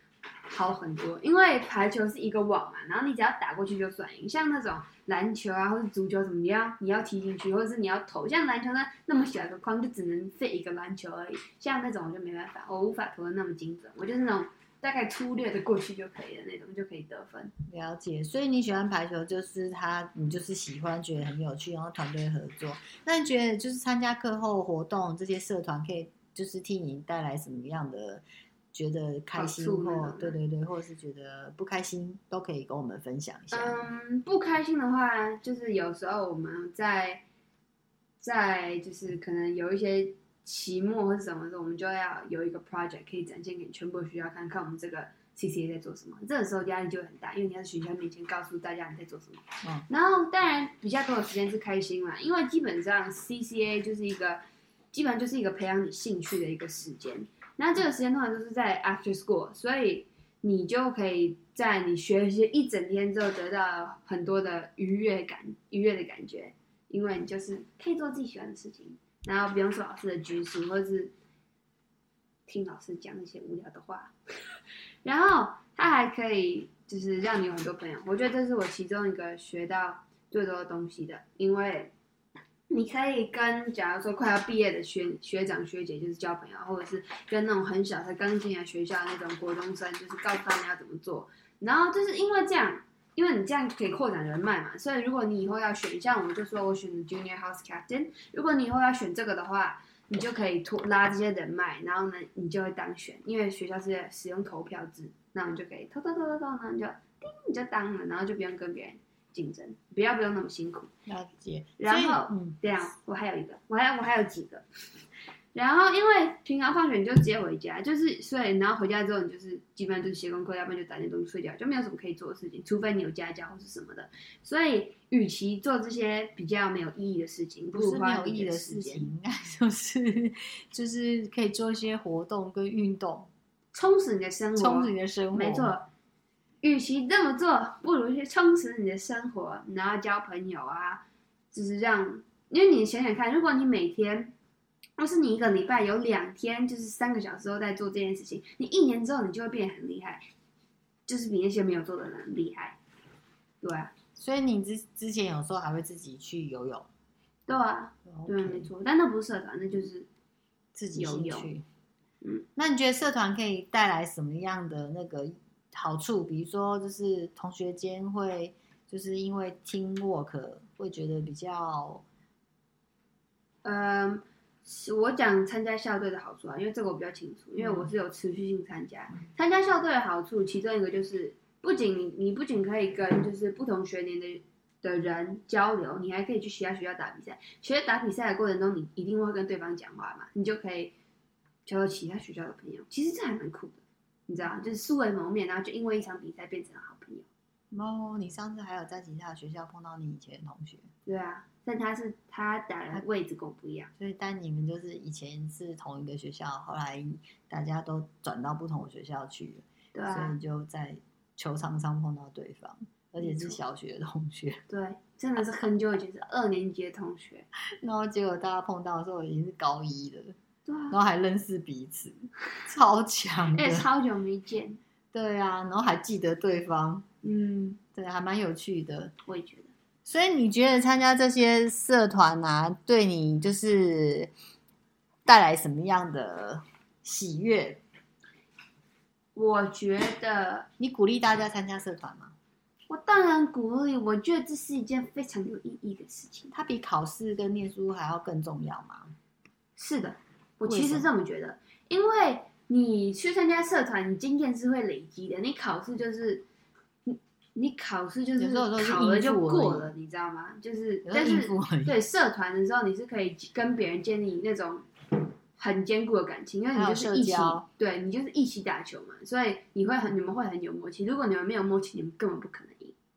好很多。因为排球是一个网嘛，然后你只要打过去就算赢。像那种篮球啊，或者足球什么，你要你要踢进去，或者是你要投。像篮球呢，那么小一个框就只能 fit 一个篮球而已。像那种我就没办法，我无法投的那么精准，我就是那种大概粗略的过去就可以的那种，就可以得分。了解，所以你喜欢排球，就是他，你就是喜欢，觉得很有趣，然后团队合作。那你觉得就是参加课后活动这些社团，可以就是替你带来什么样的觉得开心好处那或种对对对，或者是觉得不开心，都可以跟我们分享一下。嗯，不开心的话，就是有时候我们在在就是可能有一些期末或者什么的时候，我们就要有一个 project 可以展现给全部学校看看我们这个 CCA 在做什么，这个时候压力就很大，因为你要在学校面前告诉大家你在做什么。嗯然后当然比较多的时间是开心嘛，因为基本上 CCA 就是一个，基本上就是一个培养你兴趣的一个时间。那这个时间通常都是在 after school，所以你就可以在你学习一整天之后得到很多的愉悦感、愉悦的感觉，因为你就是可以做自己喜欢的事情，然后不用受老师的拘束，或是听老师讲一些无聊的话， 然后它还可以就是让你有很多朋友。我觉得这是我其中一个学到最多的东西的，因为你可以跟假如说快要毕业的学学长学姐就是交朋友，或者是跟那种很小才刚进来学校的那种国中生，就是告诉他们要怎么做。然后就是因为这样，因为你这样可以扩展人脉嘛，所以如果你以后要选，像我就说我选 junior house captain，如果你以后要选这个的话，你就可以拖拉这些人脉，然后呢，你就会当选，因为学校是使用投票制，那我们就可以投投投投投，然后你就叮你就当了，然后就不用跟别人竞争，不要不用那么辛苦。了解。然所以后嗯，对啊，我还有一个，我还我还有几个。然后因为平常放学你就直接回家，就是所以然后回家之后你就是基本上就是写功课，要不然就打点东西睡觉，就没有什么可以做的事情，除非你有家教或是什么的。所以与其做这些比较没有意义的事情，不不是没花有自意己义的时事间情，应该就是就是可以做一些活动跟运动，充实你的生活，充实你的生活。没错，与其这么做，不如去充实你的生活，然后交朋友啊，就是让，因为你想想看，如果你每天，要是你一个礼拜有两天就是三个小时都在做这件事情，你一年之后你就会变得很厉害，就是比那些没有做的人厉害。对啊，所以你之之前有时候还会自己去游泳，对啊，对， OK 没错，但那不是社团，那就是自己游兴泳趣。嗯，那你觉得社团可以带来什么样的那个好处？比如说，就是同学间会，就是因为 teamwork 会觉得比较嗯，是我讲参加校队的好处啊，因为这个我比较清楚，因为我嗯是有持续性参加嗯。参加校队的好处，其中一个就是，不仅你你不仅可以跟就是不同学年的的人交流，你还可以去其他学校打比赛。其实打比赛的过程中，你一定会跟对方讲话嘛，你就可以交到其他学校的朋友。其实这还蛮酷的，你知道，就是素未谋面，然后就因为一场比赛变成了好朋友。哦。你上次还有在其他的学校碰到你以前的同学，对啊，但他是他打的位置跟我不一样。所以但你们就是以前是同一个学校，后来大家都转到不同的学校去了，对啊，所以就在球场上碰到对方，而且没是错小学的同学。 对，真的是很久以前是二年级的同学。然后结果大家碰到的时候已经是高一了，然对啊，后还认识彼此，超强的哎、。超久没见。对啊，然后还记得对方，嗯，对，还蛮有趣的。我也觉得。所以你觉得参加这些社团啊，对你就是带来什么样的喜悦？我觉得，你鼓励大家参加社团吗？我当然鼓励，我觉得这是一件非常有意义的事情。它比考试跟念书还要更重要吗？是的，我为其什实么这么觉得，因为你去参加社团，你经验是会累积的。你考试就是，你你考试就是有时候都是考了应就付而过已了，你知道吗？就是，有时候但应是付而已对社团的时候，你是可以跟别人建立那种很坚固的感情，因为你还有就是一社起交，对你就是一起打球嘛，所以你会很你们会很有默契。如果你们没有默契，你们根本不可能赢，